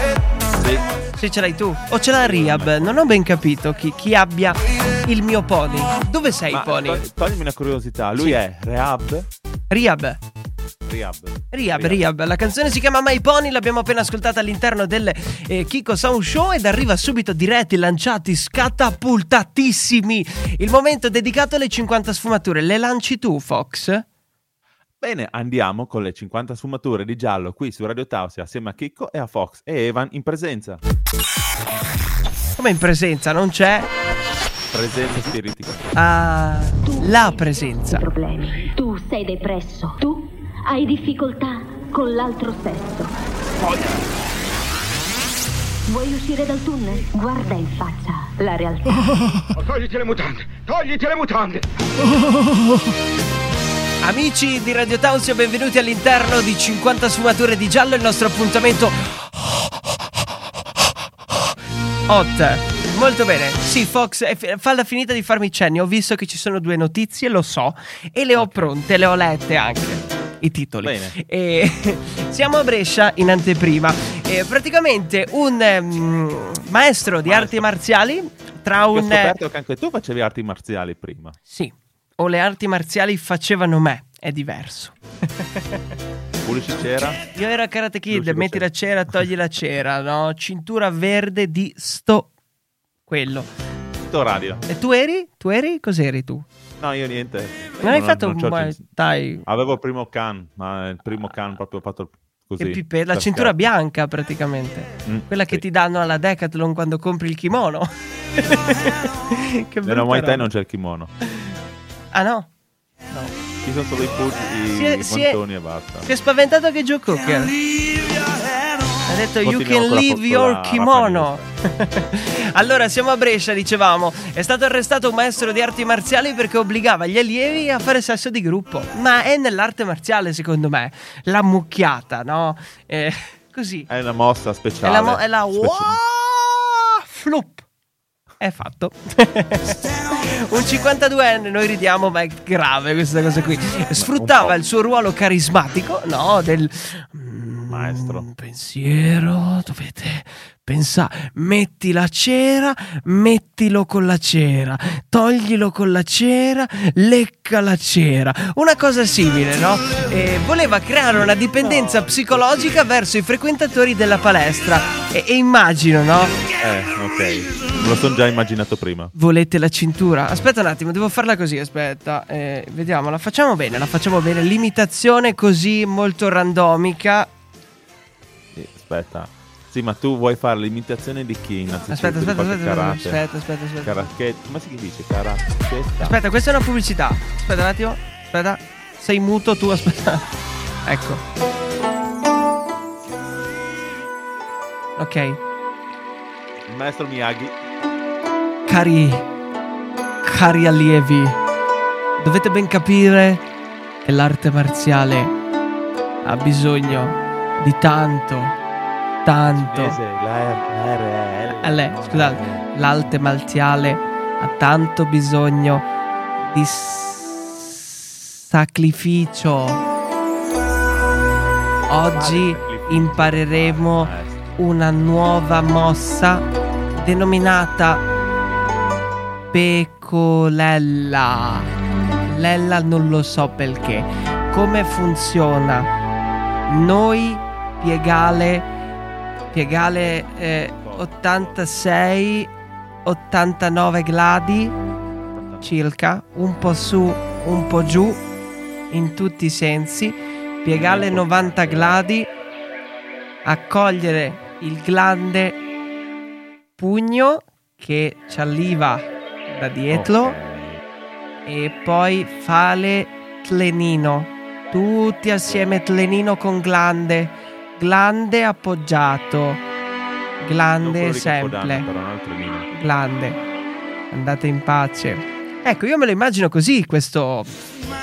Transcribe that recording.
Sì. Sì, ce l'hai tu. O ce l'ha Riab? Non ho ben capito chi, chi abbia il mio pony. Dove sei, Ma pony? to- toglimi una curiosità, lui Sì. è Rehab? Riab. Riab. Riab, Riab, la canzone si chiama My Pony, l'abbiamo appena ascoltata all'interno del eh, Kiko Sound Show ed arriva subito diretti, lanciati, scatapultatissimi. Il momento dedicato alle 50 sfumature. Le lanci tu, Fox? Bene, andiamo con le 50 sfumature di giallo qui su Radio Tausia assieme a Chicco e a Fox e Evan in presenza. Come in presenza, non c'è? Presenza spiritica. Ah, la presenza. problemi. Tu sei depresso. Tu hai difficoltà con l'altro sesso. Vuoi uscire dal tunnel? Guarda in faccia la realtà. Togliti le mutande! Togliti le mutande! Amici di Radio Tausia, benvenuti all'interno di 50 sfumature di giallo, il nostro appuntamento hot. Molto bene. Sì, Fox, f- falla finita di farmi cenni. Ho visto che ci sono due notizie, lo so, e le ho pronte, le ho lette anche. I titoli. E siamo a Brescia in anteprima. E praticamente un ehm, maestro di arti marziali tra Ho un. scoperto che anche tu facevi arti marziali prima. Sì, o le arti marziali facevano me. È diverso. Pulisci c'era? Io ero a Karate Kid, Lucido metti la c'era. togli la cera, no? Cintura verde di sto... quello. Tutto radio. E tu eri? Tu eri? Cos'eri tu? No, io niente. Non hai ho- fatto un il Muay cin- Thai? Avevo il primo can, ma il primo can proprio fatto così. Che pipe- la cintura scherzo. bianca praticamente. Mm, Quella che sì. ti danno alla Decathlon quando compri il kimono. che Nella Muay Thai non c'è il kimono. Ah no? Ci sono solo i pugni, Si è- i si è- e basta. Si è spaventato che Joe Cooker. Detto you can leave your kimono. allora, siamo a Brescia, dicevamo. È stato arrestato un maestro di arti marziali perché obbligava gli allievi a fare sesso di gruppo. Ma è nell'arte marziale, secondo me. La mucchiata, no? Eh, così. È una mossa È speciale. la, mo- è la Wah! Flup. È fatto. Un 52enne, noi ridiamo, ma è grave questa cosa qui. Sfruttava il suo ruolo carismatico, no? Del Maestro. Mm, pensiero, dovete pensare. Metti la cera, mettilo con la cera, toglilo con la cera, lecca la cera. Una cosa simile, no? E voleva creare una dipendenza psicologica verso i frequentatori della palestra. E, e immagino, no? Eh, ok. Me lo sono già immaginato prima. Volete la cintura? Aspetta un attimo, devo farla così, aspetta. Eh, vediamo, la facciamo bene, la facciamo bene. L'imitazione così molto randomica. Sì, aspetta. Sì, ma tu vuoi fare l'imitazione di chi? Aspetta, aspetta, aspetta, karate? aspetta, aspetta, aspetta. Karate- come si dice? Karateka. Aspetta, questa è una pubblicità. Aspetta un attimo. Aspetta. Sei muto tu, aspetta. Ecco. Ok. Il maestro Miyagi. Cari. Cari allievi. Dovete ben capire che l'arte marziale ha bisogno di tanto, tanto. La. Eh, scusate, l'arte marziale ha tanto bisogno di sacrificio. Oggi impareremo una nuova mossa denominata Pecolella. Lella non lo so perché. Come funziona? Noi piegale piegale eh, 86 89 gradi circa, un po' su, un po' giù in tutti i sensi, piegare 90 gradi, accogliere il grande pugno che ci arriva da dietro e poi fare tlenino, tutti assieme tlenino con glande, glande appoggiato, glande sempre, glande, andate in pace. Ecco, io me lo immagino così, questo